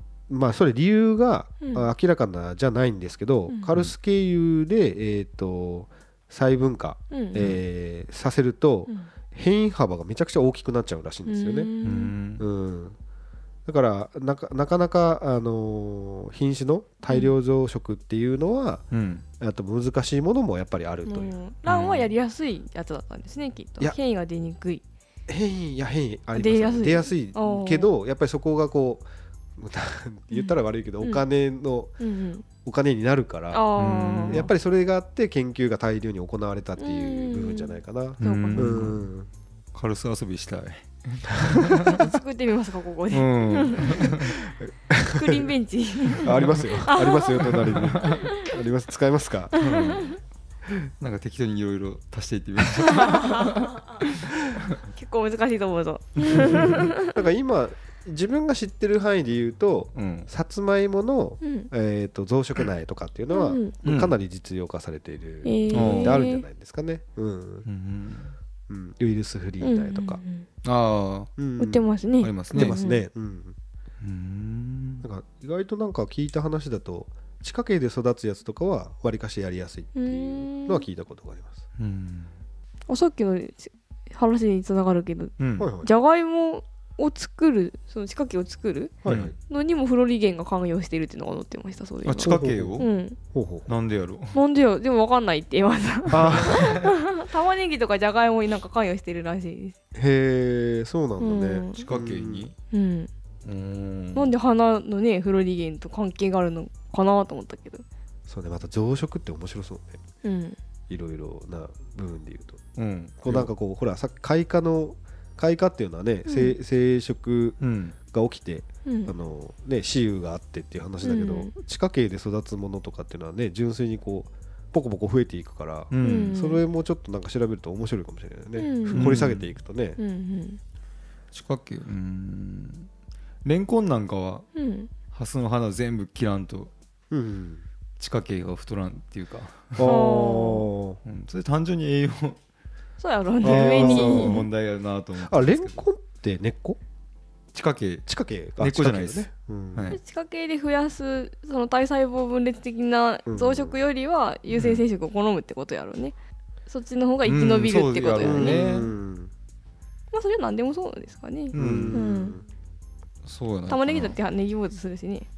まあそれ理由が、うんあ明らかなじゃないんですけど、うんカルス経由で、えー、と細分化、うんえーさせるとうん変異幅がめちゃくちゃ大きくなっちゃうらしいんですよね。ううんんうん、だからなかなかなか、あのー品種の大量増殖っていうのは、うんあと難しいものもやっぱりあるという、もうランはやりやすいやつだったんですねきっといや変異が出にくい変異や変異あります出やすい出やすいおーけどやっぱりそこがこ う言ったら悪いけど、うんお金のうんうんお金になるから、あうんあやっぱりそれがあって研究が大量に行われたっていう部分じゃないかな。そうかうそんうかカルス遊びしたい作ってみますかここうでんクリーンベンチ あありますよありますよ隣にあります使えますかなんか適当にいろいろ足していってみましょう結構難しいと思うぞだから今自分が知ってる範囲で言うとうんさつまいもの、うんえー、と増殖苗とかっていうのは、うんうんかなり実用化されている、へーうんであるんじゃないですかね、うんうんうん、ウイルスフリー苗とかう、んうんああうんうん売ってますねあります売っねてますね、うんうんなんか意外となんか聞いた話だと地下茎で育つやつとかはわりかしやりやすいっていうのは聞いたことがあります、うんあさっきの話につながるけどうんはいはいじゃがいもを作るその地下茎を作るはいはいのにもフロリゲンが関与しているっていうのが載ってましたそういうのあ地下茎をうんほうほうなんでやろうなんでよでも分かんないって言いましたあ玉ねぎとかじゃがいもになんか関与してるらしいですへえそうなんだね、うん地下茎にうんうんなんで花のねフロリゲンと関係があるのかなと思ったけどそうねまた増殖って面白そうねうんいろいろな部分で言うとうんこうなんかこうほらさ開花の開花っていうのはね、うん生生殖うんが起きて、うんあのね雌雄があってっていう話だけど、うん地下茎で育つものとかっていうのはね純粋にこうポコポコ増えていくから、ううんんそれもちょっとなんか調べると面白いかもしれないね、うん掘り下げていくとね、うんうん地下茎うんレンコンなんかはうんハスの花全部切らんとうん地下茎が太らんっていうか、あーうん、それ単純に栄養そうやろねー上そうに問題やなと思ってあレンコンって根っこ地下茎地下茎根っこじゃないですね、うんはい地下茎で増やすその体細胞分裂的な増殖よりは優性生殖を好むってことやろね、そっちの方が生き延びるってこといやうろんね、ねうんまあそれは何でもそうですかね、うんうんそうやな玉ねぎだってネギ坊主するしね